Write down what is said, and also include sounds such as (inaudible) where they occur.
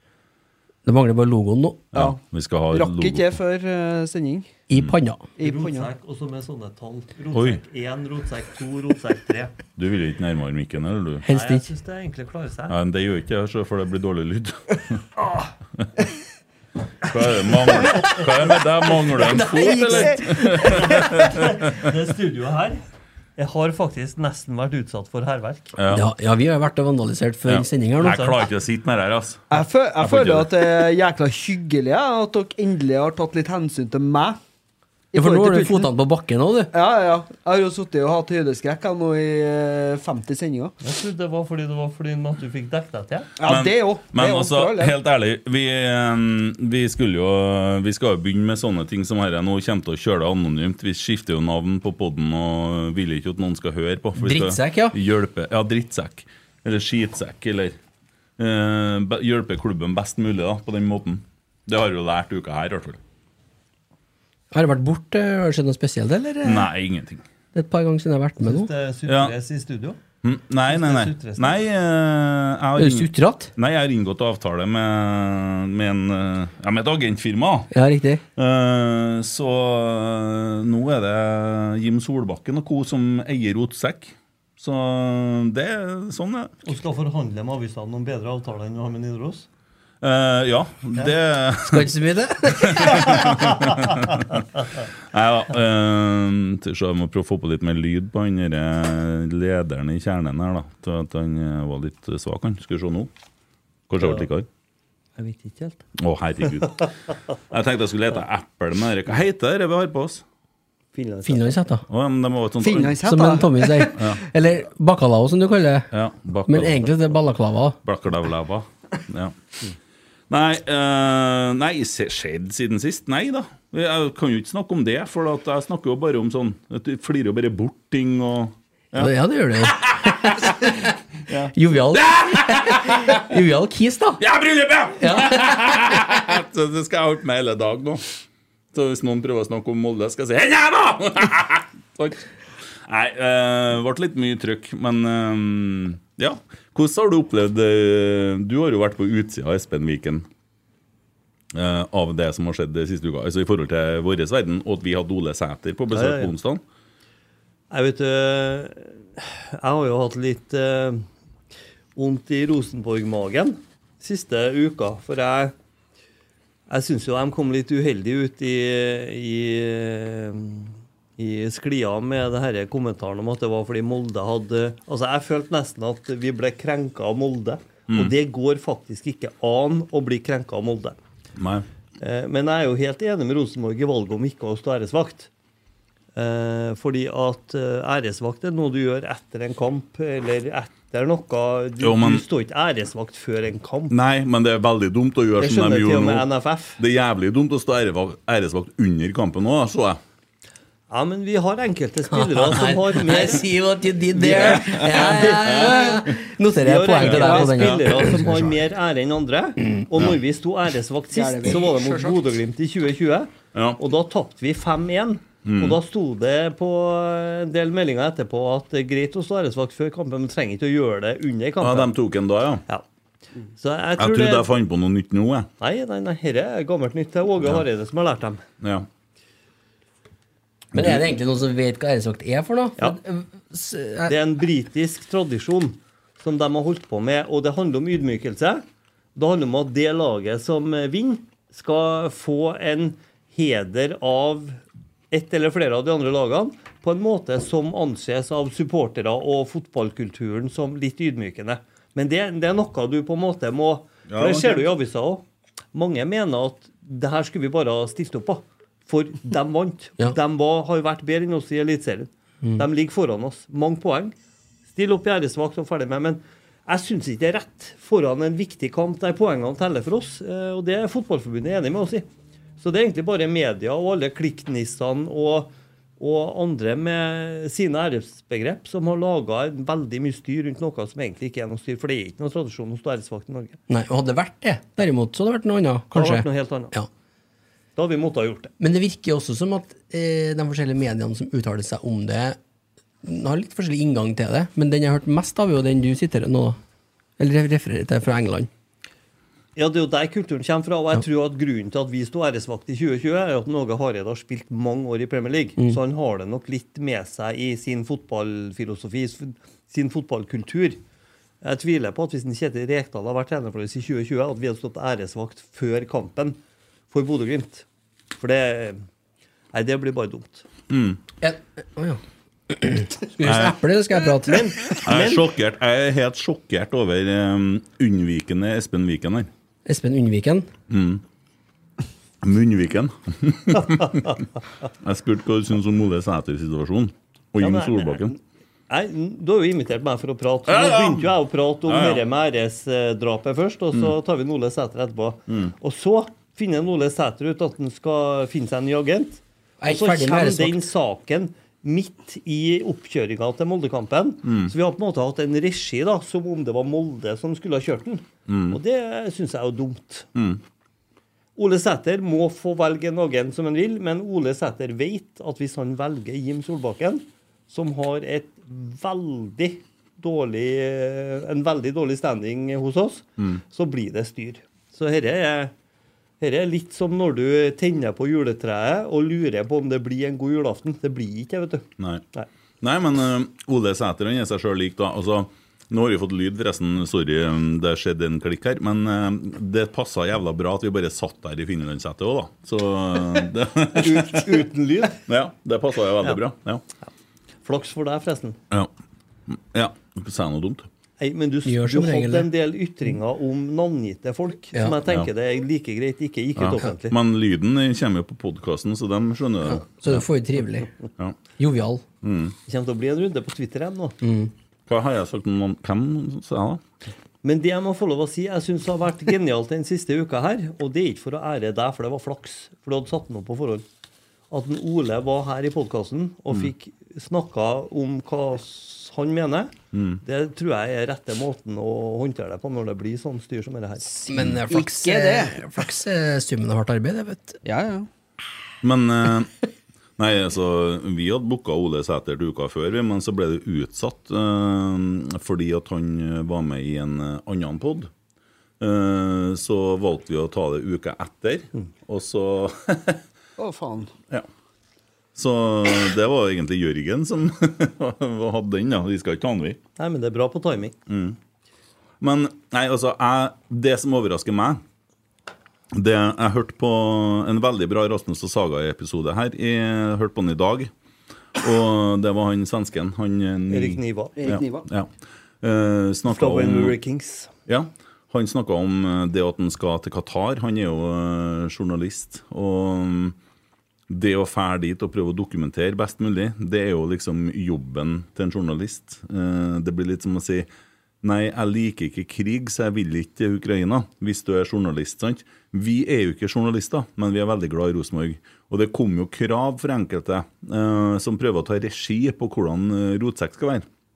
Det mangler bare logoen nå. Ja, Ja. vi skal ha Rakk ikke det logo. før eh, sending. I panna. I panna. Rotsekk, og så med sånne tall. Rotsekk 1, rotsekk 2, rotsekk 3. Du vil ikke nærmere mikken, eller du? Nei, Helst jeg ikke. syns det egentlig klarer seg. Nei, men det gjør ikke jeg, så- for det blir dårlig (laughs) lyd. Hva er det mangler? Hva er det med deg? Mangler en fot, eller? Det studioet her Jeg har faktisk nesten vært utsatt for hærverk. Ja, ja, vi har vært og vandalisert før Ja. sending her nå. Jeg klarer ikke å sitte med det her, altså. Jeg, fø jeg, får føler ikke at det er jækla hyggelig ja, at dere endelig har tatt litt hensyn til meg. I Ja, for nå forhold har til du pulten. fotene på bakken òg, du. Ja, ja. ja. Jeg har jo sittet og hatt høydeskrekk jeg, nå i eh, 50 sendinger. Jeg trodde det var fordi det var fordi at du fikk dekket deg til. Ja, det òg. Men altså, helt ærlig, vi, eh, vi skulle jo Vi skal jo begynne med sånne ting som dette. Nå kommer til å kjøre det anonymt. Vi skifter jo navn på poden og vil ikke at noen skal høre på. for vi skal Drittsekk, ja. Hjelpe. Ja, drittsekk. Eller skitsekk, eller eh, be- Hjelpe klubben best mulig, da, på den måten. Det har vi jo lært uka her, i hvert fall. Har det vært borte? Har det skjedd noe spesielt, eller? Nei, ingenting. Det er et par ganger siden jeg har vært med nå. Det sutres i studio. Mm, Nei, nei, nei. Det er sutreste. Nei, eh, jeg har, Er du ing- sutrete? nei, jeg har inngått avtale med, med, en, eh, ja, med et agentfirma. Ja, riktig. Eh, Så eh, nå er det Jim Solbakken og co. som eier Rotsekk. Så det er sånn, det. Og skal forhandle med avisene om bedre avtaler enn du har med Nidaros. Eh, ja, det (laughs) Skal ikke så mye, det. Nei da. eh, til så jeg må prøve å få på litt mer lyd på han derre lederen i kjernen her, da. Til at han eh, var litt svak, han. Skal vi se nå. Kanskje jeg ble likere. Jeg vet ikke helt. Å, herregud. Jeg tenkte jeg skulle hete Apple, men det- hva heter det vi har på oss? Finlandshett, da. Å, ja, men det var et sånt Finlandshetta. Som en Tommy sier. Eller bacalao, som du kaller det. Ja, bak- Men egentlig det er balaklava. Blakkedavlava. Ja. Nei, eh, nei, se- skjedd siden sist? Nei da. Jeg kan jo ikke snakke om det, for at jeg snakker jo bare om sånn at Du flirer jo bare bort ting og (laughs) Ja, det gjør det jo. Jovial. Ual Kis, da. Ja, bryllupet! så det skal jeg holde på med hele dag nå. Så hvis noen prøver å snakke om Molde, skal jeg si «Hei, jeg da!» (laughs) Takk. Nei, det ble litt mye trøkk, men eh, ja. Hvordan har du opplevd eh, Du har jo vært på utsida av Espenviken eh, av det som har skjedd det siste uka, altså i forhold til vår verden, og at vi hadde Ole Sæter på Ja, ja, besøk ja. på onsdag. Jeg vet øh, Jeg har jo hatt litt øh, vondt i Rosenborg-magen siste uka, for jeg jeg syns jo de kom litt uheldig ut i, i, øh, i sklia med det denne kommentaren om at det var fordi Molde hadde Altså, jeg følte nesten at vi ble krenka av Molde, og det går faktisk ikke an å bli krenka av Molde. Nei. Eh, Men jeg er jo helt enig med Rosenborg i valget om ikke å stå æresvakt. Eh, fordi at eh, æresvakt er noe du gjør etter en kamp eller etter noe. Du, Jo, men- du står ikke æresvakt før en kamp. Nei, men det er veldig dumt å gjøre Det som skjønner de til og gjorde med nå. NFF. Det er jævlig dumt å stå ærev- æresvakt under kampen nå, så jeg. Ja, men vi har enkelte (laughs) spillere som har I mer see what you did there. Ja, ja, ja. Noterer vi jeg har poeng til deg på enkelte den. ja. spillere som har mer ære enn andre. Og når vi sto æresvakt Det er sist, det vi. så var det mot Bodø-Glimt i 2020. Ja. Og da tapte vi 5-1. Og da sto det på eh, en del meldinger etterpå at det er greit å stå æresvakt før kampen, men trenger ikke å gjøre det under ja, kampen. de tok en da, ja. Ja. Så jeg Jeg tror trodde jeg det... fant på noe nytt nå, jeg. Nei, nei, nei, dette er gammelt nytt. Det er Åge Hareide som har lært dem. Ja. Men er det egentlig noen som vet hva æresvakt er for noe? Ja. For, øh, s- jeg- Det er en britisk tradisjon som de har holdt på med, og det handler om ydmykelse. Det handler om at det laget som eh, vinner, skal få en heder av ett eller flere av de andre lagene på en måte som anses av supportere og fotballkulturen som litt ydmykende. Men det, det er noe du på en måte må Ja, For det ok. ser du i avisa òg. Mange mener at det her skulle vi bare ha stilt opp på. For de vant. (laughs) Ja. Mm. De var, har vært bedre enn oss i Eliteserien. De ligger foran oss. Mange poeng. Still opp i æresvakt og ferdig med. Men jeg syns ikke det er rett foran en viktig kamp der poengene teller for oss. eh, Og det er Fotballforbundet enig med oss i. Så det er egentlig bare media og alle klikknissene og, og andre med sine æresbegrep som har laga veldig mye styr rundt noe som egentlig ikke er noe styr. For det er ikke noen tradisjon å stå æresvakt i Norge. Nei, og hadde det vært det, derimot, så hadde det vært noe annet, Det har vært kanskje. noe helt annet. Ja. Da hadde vi måttet ha gjort det. Men det virker jo også som at eh, de forskjellige mediene som uttaler seg om det, har litt forskjellig inngang til det. Men den jeg har hørt mest av, er jo den du sitter nå, da. Eller refererer til fra England. Ja, Det er jo der kulturen kommer fra. og jeg tror at Grunnen til at vi sto æresvakt i 2020, er at Norge Hareide har spilt mange år i Premier League. Så han har det nok litt med seg i sin fotballfilosofi, sin fotballkultur. Jeg tviler på at hvis en Kjetil Rekdal har vært trener for oss i 2020, at vi hadde stått æresvakt før kampen for Bodø-Glimt. For det Nei, det blir bare dumt. Ja. Å ja. Skal vi spise eple, eller skal jeg prate? Men, Jeg er sjokkert. Jeg er helt sjokkert over um, unnvikende Espen Viken her. Espen Unnviken. Munnviken. (laughs) jeg spurte hva du syns om Ole Sæters situasjon. Og Ja, Jim men- Solbakken. Nei, Du har jo invitert meg for å prate. så Ja, Nå ja. begynte jo jeg å prate om Ja, Mm. ja. dette med æresdrapet først, og så tar vi en Ole Sæter etterpå. Mm. Og så finner en Ole Sæter ut at han skal finne seg en ny agent. Jeg er Og så ikke ferdig med kommer æresvakt. den saken midt i oppkjøringa til Moldekampen. Så vi har på en måte hatt en regi da, som om det var Molde som skulle ha kjørt den. Og det syns jeg er jo dumt. Ole Sæter må få velge noen som han vil, men Ole Sæter vet at hvis han velger Jim Solbakken, som har et veldig dårlig, en veldig dårlig standing hos oss, så blir det styr. Så dette er, dette er litt som når du tenner på juletreet og lurer på om det blir en god julaften. Det blir ikke det, vet du. Nei. Nei. Nei, men eh, Ole Sæter han er seg sjøl lik, da. Altså, nå har vi fått lyd, forresten. Sorry, um, det skjedde en klikk her. Men eh, det passa jævla bra at vi bare satt der i finlandssetet òg, da. (laughs) Så eh, det, (laughs) Ut, uten lyd. ja, det passa jo veldig bra. Ja. Flaks for deg, forresten. Ja. ja. Sa jeg noe dumt? Nei, men du, Gjør du som regel hadde det. en del ytringer om navngitte folk Ja. som jeg tenker det er like greit ikke gikk ut Ja. offentlig. Men lyden kommer jo på podkasten, så de skjønner det. Så det får jo trivelig. Ja. Jovial. Det kommer til å bli en runde på Twitter igjen nå. Hva har jeg sagt om han- hvem, sa jeg da? Men det jeg må få lov å si, jeg syns har vært genialt den siste uka her, og det er ikke for å ære deg, for det var flaks, for du hadde satt den opp på forhånd, Mm. at en Ole var her i podkasten og fikk snakka om hva s- han mener. Mm. Det tror jeg er rette måten å håndtere det på når det blir sånn styr som det her. Men eh, flaks, Ikke eh, det. flaks er summen av hardt arbeid, det, vet du. Ja, ja. Men eh, Nei, altså, vi hadde booka Ole Sæter til uka før, vi, men så ble det utsatt eh, fordi at han eh, var med i en eh, annen pod. Eh, så valgte vi å ta det uka etter, og så (laughs) Å, faen. Ja. Så det var egentlig Jørgen som (laughs) hadde den, da. Vi skal ikke ta den, vi. Nei, men det er bra på timing. Mm. Men nei, altså, jeg, det som overrasker meg det, Jeg hørte på en veldig bra Rasmus og Saga-episode her. Jeg hørte på den i dag. Og det var han svensken. Han, Ni- Erik Niva. Erik Niva. Ja, ja. Eh, snakket Fra om, Wenbury Kings. ja, han snakka om eh, det at han skal til Qatar. Han er jo eh, journalist. Og mm, det å fære dit og prøve å dokumentere best mulig, det er jo liksom jobben til en journalist. Eh, Det blir litt som å si Nei, jeg liker ikke krig, så jeg vil ikke til Ukraina. Hvis du er journalist, sant. Vi er jo ikke journalister, men vi er veldig glad i Rosenborg. Og det kom jo krav for enkelte eh, som prøver å ta regi på hvordan eh, rotsekk skal være.